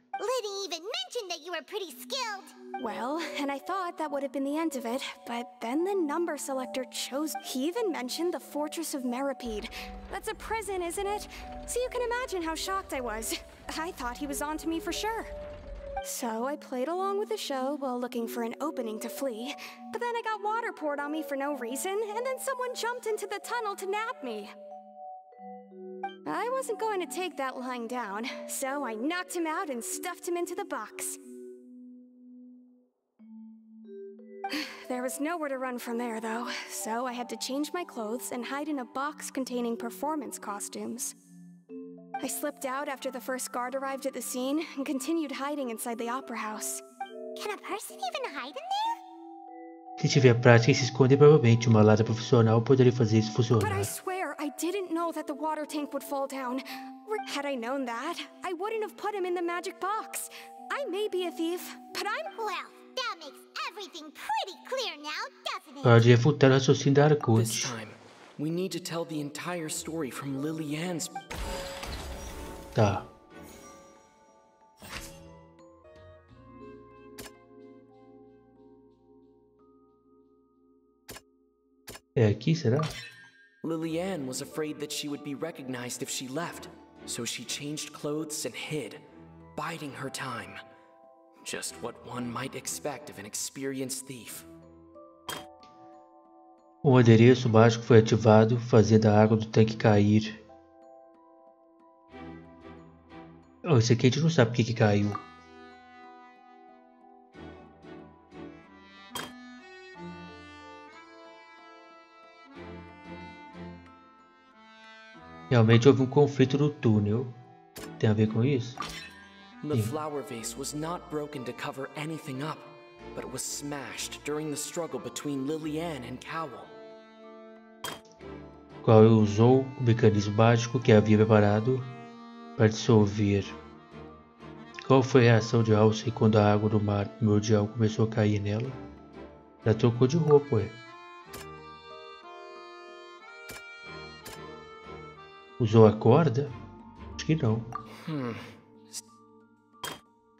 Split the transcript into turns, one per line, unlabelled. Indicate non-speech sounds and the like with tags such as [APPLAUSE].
Liddy even mentioned that you were pretty skilled.
Well, and I thought that would have been the end of it, but then the number selector chose. He even mentioned the Fortress of Meropide. That's a prison, isn't it? So you can imagine how shocked I was. I thought he was on to me for sure. So I played along with the show while looking for an opening to flee, but then I got water poured on me for no reason, and then someone jumped into the tunnel to nab me. I wasn't going to take that lying down, so I knocked him out and stuffed him into the box. [SIGHS] There was nowhere to run from there, though, so I had to change my clothes and hide in a box containing performance costumes. I slipped out after the first guard arrived at the scene and continued hiding inside the opera house.
Can a person even hide in there?
Se tiver prática e se esconder, provavelmente uma lata profissional poderia fazer isso
But. I swear, I didn't know that the water tank would fall down. Had I known that, I wouldn't have put him in the magic box. I may be a thief, but I'm.
Well, that makes everything pretty clear now, doesn't
Hora
it?
de refutar o raciocínio da
This time, we need to tell the entire story from Lillian's.
Tá. É aqui, será?
Liliane was afraid that she would be recognized if she left, so she changed clothes and hid, biding her time. Just what one might expect of an experienced thief.
O adereço mágico foi ativado, fazendo a água do tanque cair. Oh, esse aqui a gente não sabe por que que caiu. Realmente houve um conflito no túnel. Tem a ver com isso?
The flower vase was not broken to cover anything up, but was smashed during the struggle between Lillian and Cowell.
Qual usou o mecanismo mágico que havia preparado para dissolver. Qual foi a reação de Halsey quando a água do mar primordial começou a cair nela? Ela trocou de roupa, ué. Usou a corda? Acho que não.
Hmm.